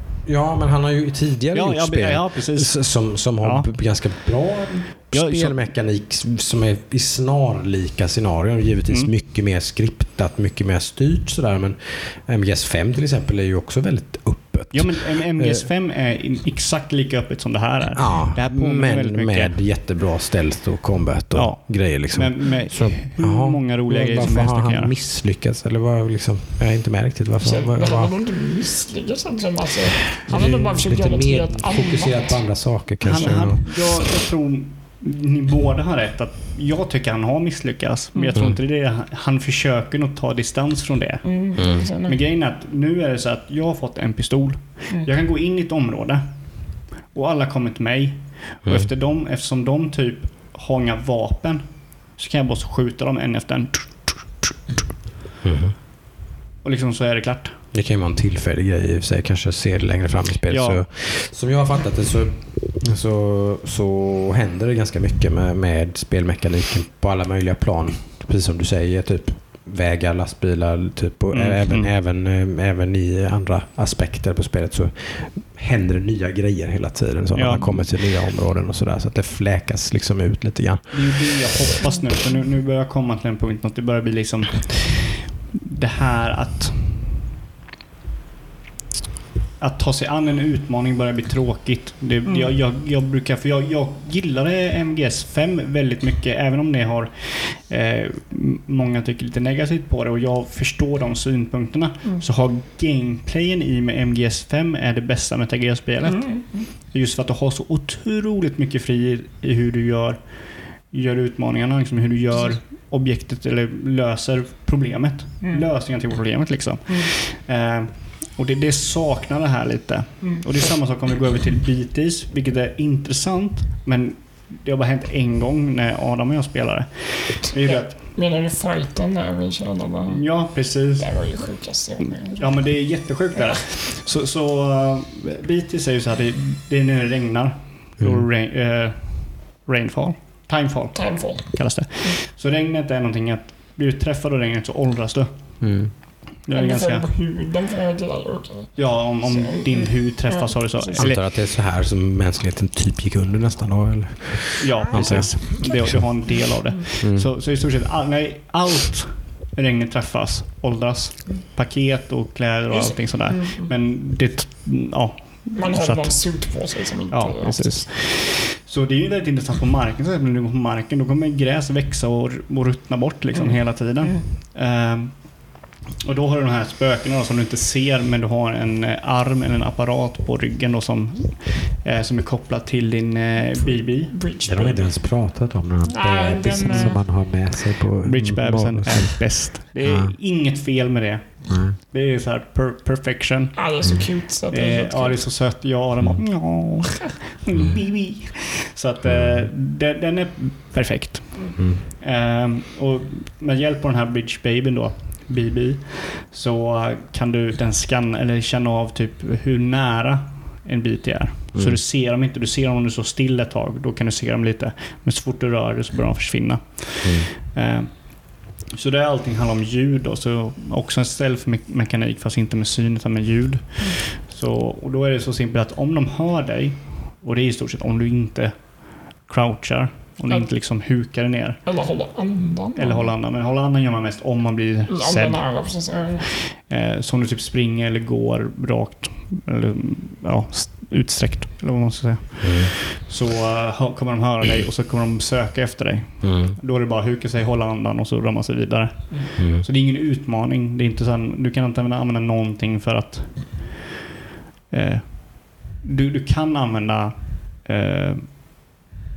Ja, men han har ju tidigare Ja, gjort ja, spel ja, precis. som, som har ganska bra spelmekanik som är i snarlika scenarion. Givetvis Mm. mycket mer skriptat, mycket mer styrt sådär. Men MGS5 till exempel är ju också väldigt öppet. Ja, men M- MGS5 är in- exakt lika öppet som det här är. Ja, det här men med jättebra stealth och combat och Ja. grejer liksom. Men med Så, hur jaha. många roliga grejer som Varför helst har du kan han göra. misslyckats? Eller vad liksom, jag är inte med riktigt. Varför, men han har inte misslyckats egentligen. Alltså, han har nog bara försökt göra lite något mer helt fokuserat på annat. andra saker Han, kanske. han, jag, jag tror ni båda har rätt. Att jag tycker han har misslyckats. Men jag tror Mm. inte det är det. Han försöker nog ta distans från det. Mm. Mm. Men grejen är att nu är det så att jag har fått en pistol. Mm. Jag kan gå in i ett område och alla kommer till mig. Och Mm. efter dem, eftersom de typ har inga vapen så kan jag bara skjuta dem en efter en. Mhm. Och liksom så är det klart. Det kan ju vara en tillfällig grej i och för sig. Kanske ser det längre fram i spelet. Ja. Så, som jag har fattat det så, så, så händer det ganska mycket med, med spelmekaniken på alla möjliga plan. Precis som du säger, typ vägar, lastbilar, typ, och Mm, även, mm. även, eh, även i andra aspekter på spelet så händer det nya grejer hela tiden. Så Ja. man kommer till nya områden och sådär. Så att det fläkas liksom ut lite grann. Det är det jag hoppas nu. För nu, nu börjar jag komma till en punkt att det börjar bli liksom det här att att ta sig an en utmaning börjar bli tråkigt. Det, Mm. jag, jag, jag brukar, för jag, jag gillade MGS 5 väldigt mycket, även om det har eh, många tycker lite negativt på det och jag förstår de synpunkterna. Mm. Så har gameplayen i med MGS 5 är det bästa med TGS-spelet. Mm. Just för att du har så otroligt mycket fri i hur du gör, gör utmaningarna, liksom hur du gör objektet eller löser problemet. Mm. Lösningen till problemet liksom. Mm. Eh, och det, det saknar det här lite. Mm. Och det är samma sak om vi går över till BTs, vilket är intressant. Men det har bara hänt en gång när Adam och jag spelade. Det är ju det att, Menar du fighten där vi körde? Bara? ja, precis. Det var ju sjukast. Ja, men det är jättesjukt där. Så, så uh, BTs är ju så här, det, det är när det regnar. Då Mm. rain, eh, rainfall. Timefall Timefall. kallas det. Så regnet är någonting att blir du träffad av regnet så åldras du. Mm. Det är ganska, huden grejer. ja, om, om Så- din hud träffas Ja, har du så. Jag antar att det är så här som mänskligheten typ gick under nästan då, eller? ja, precis. Det, du har en del av det. Mm. Så, så i stort sett all, nej, allt regnet träffas åldras. Paket och kläder och Just det. allting sådär. Mm. Men det, ja. Man Så har någon suit på sig som inte... Ja, precis. Så det är ju väldigt intressant på marken. exempel När du går på marken då kommer gräs växa och, och ruttna bort liksom Mm. hela tiden. Mm. Ehm, och då har du de här spökena då, som du inte ser men du har en eh, arm eller en apparat på ryggen då, som, eh, som är kopplad till din eh, BB. Det har de inte ens pratat om, den här bebisen eh, som man har med sig på Bridgebebisen är bäst. Det är Ja. inget fel med det. Mm. Det är så här per perfection. Ja, det är så cute så att det är Eh, ja, det är så sött. Ja, den bara Mm. ja. Mm. BB. Så att eh, den, den är perfekt. Mm. Och med hjälp av den här Bridge Babyn då, BB, så kan du den scanna eller känna av typ hur nära en bit är. Så Mm. du ser dem inte. Du ser dem om du står still ett tag. Då kan du se dem lite. Men så fort du rör dig så börjar de försvinna. Mm. Ehm, så det är allting handlar om ljud då. Så också en stealth-mekanik fast inte med syn utan med ljud. Så, och då är det så simpelt att om de hör dig, och det är i stort sett om du inte crouchar, Ja. inte liksom hukar ner. Eller hålla andan. Eller hålla andan. Men hålla andan gör man mest om man blir sedd. Eh, så om du typ springer eller går rakt, eller ja, utsträckt, eller vad man ska säga. Mm. Så eh, kommer de höra dig och så kommer de söka efter dig. Mm. Då är det bara att huka sig, hålla andan och så rör man sig vidare. Mm. Så det är ingen utmaning. Det är inte så här, du kan inte använda, använda någonting för att... Eh, du, du kan använda eh,